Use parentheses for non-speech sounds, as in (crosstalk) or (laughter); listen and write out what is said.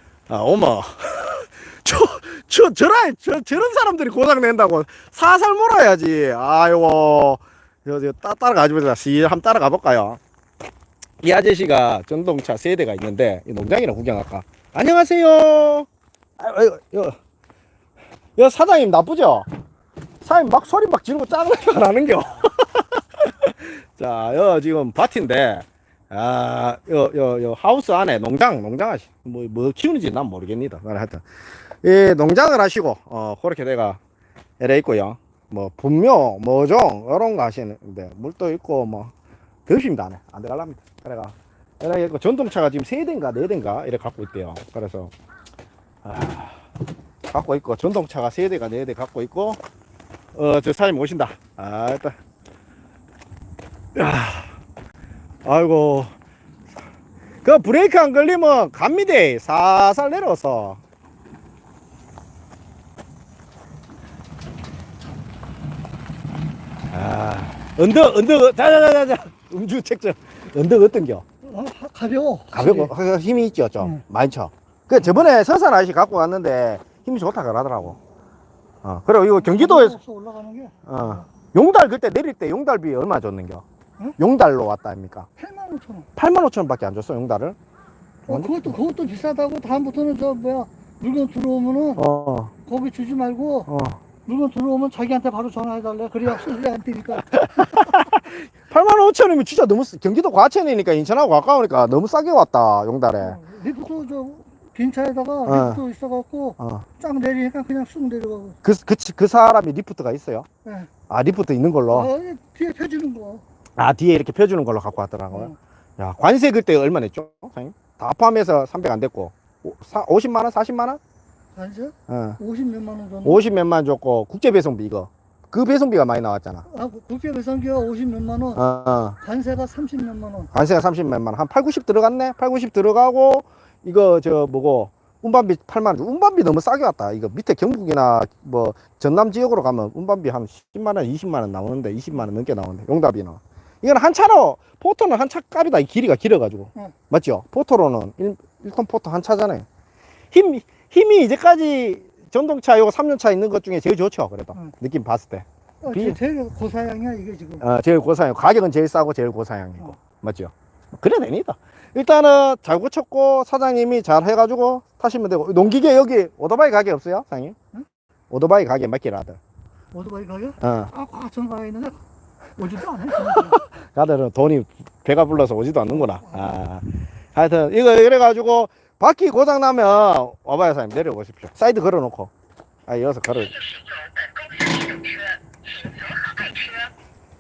아, 어머. (laughs) 저, 저, 저라, 저, 저런 사람들이 고장 낸다고 사살 몰아야지. 아이고, 저, 저, 따, 따라가지고, 시, 한번 따라가 볼까요? 이 아저씨가 전동차 세대가 있는데, 이 농장이나 구경할까? 안녕하세요. 아이고, 여, 여, 사장님 나쁘죠? 사장님 막 소리 막 지르고 짜증나게 나는겨. (laughs) 자, 여, 지금 밭인데, 아, 요, 요, 요, 하우스 안에 농장, 농장 뭐, 뭐 키우는지 난 모르겠니다. 하여튼. 이 농장을 하시고 어 그렇게 내가 이래 있고요. 뭐 분묘 모종 이런 거 하시는데 물도 있고 뭐 더십니다. 안에 안 들어갈랍니다. 그래가 이래 있고 전동차가 지금 세 대인가 네 대인가 이래 갖고 있대요. 그래서 아, 갖고 있고 전동차가 세 대가 네 대 갖고 있고 어저 사장님 오신다. 아 일단 야, 아이고. 그 브레이크 안 걸리면 갑니다. 살살 내려서 언덕, 언덕, 자자자자자, 음주 책정. 언덕 어떤겨? 어, 하- 가벼워. 가볍고 하- 힘이 있죠, 좀 응. 많이 쳐. 그 저번에 서산 아저씨 갖고 갔는데 힘이 좋다 그러더라고. 어, 그리고 이거 경기도에서 없어, 올라가는 게 어, 용달 그때 내릴 때 용달비 얼마 줬는겨? 응? 용달로 왔다 아닙니까? 8만 5천 원. 8만 5천 원밖에 안 줬어 용달을. 어, 그것도 그것도 비싸다고 다음부터는 저 뭐야 물건 들어오면은 어, 거기 주지 말고 어. 물건 들어오면 자기한테 바로 전화해달래. 그래야 수리 (laughs) 안 되니까. 8만 5천 원이면 진짜 너무 쓰- 경기도 과천이니까 인천하고 가까우니까 너무 싸게 왔다 용달에. 어, 리프트 저 빈 차에다가 어. 리프트 있어갖고 어. 쫙 내리니까 그냥 쑥 내려가고. 그, 그, 그 사람이 리프트가 있어요? 네. 아 리프트 있는 걸로. 어, 뒤에 펴주는 거. 아 뒤에 이렇게 펴주는 걸로 갖고 왔더라고요. 어. 야 관세 그때 얼마 냈죠? 사장님? 다 포함해서 300 안 됐고 오, 사, 50만 원, 40만 원? 아니죠? 어. 50 몇만 원 정도. 50 몇만 줬고 국제 배송비 이거 그 배송비가 많이 나왔잖아. 아, 국제 배송비가 50 몇만 원, 어, 어. 관세가 30 몇만 원. 관세가 30 몇만 원. 한 8, 90 들어갔네? 8, 90 들어가고, 이거, 저, 뭐고, 운반비 8만 원. 운반비 너무 싸게 왔다. 이거 밑에 경북이나 뭐, 전남 지역으로 가면 운반비 한 10만 원, 20만 원 나오는데, 20만 원 넘게 나오는데, 용답이는. 이건 한 차로, 포토는 한 차 값이다. 이 길이가 길어가지고. 응. 맞죠? 포토로는 1, 1톤 포토 한 차잖아요. 힘, 힘이 이제까지 전동차 요거 3년차 있는 것 중에 제일 좋죠. 그래도. 응. 느낌 봤을 때. 어, 비- 제일 고사양이야 이게 지금. 어, 제일 고사양. 가격은 제일 싸고 제일 고사양이고. 어. 맞죠? 그래 됩니다. 일단은 잘 고쳤고 사장님이 잘 해가지고 타시면 되고 농기계 여기 오토바이 가게 없어요, 사장님? 응? 오토바이 가게 맡기라들. 오토바이 가격? 어, 아, 과천 가에 있는데 오지도 않아. 가들은 돈이 배가 불러서 오지도 않는구나. 아, 하여튼 이거 이래가지고 바퀴 고장 나면 와봐요, 사장님 내려오십시오. 사이드 걸어놓고. 아, 이어서 걸어.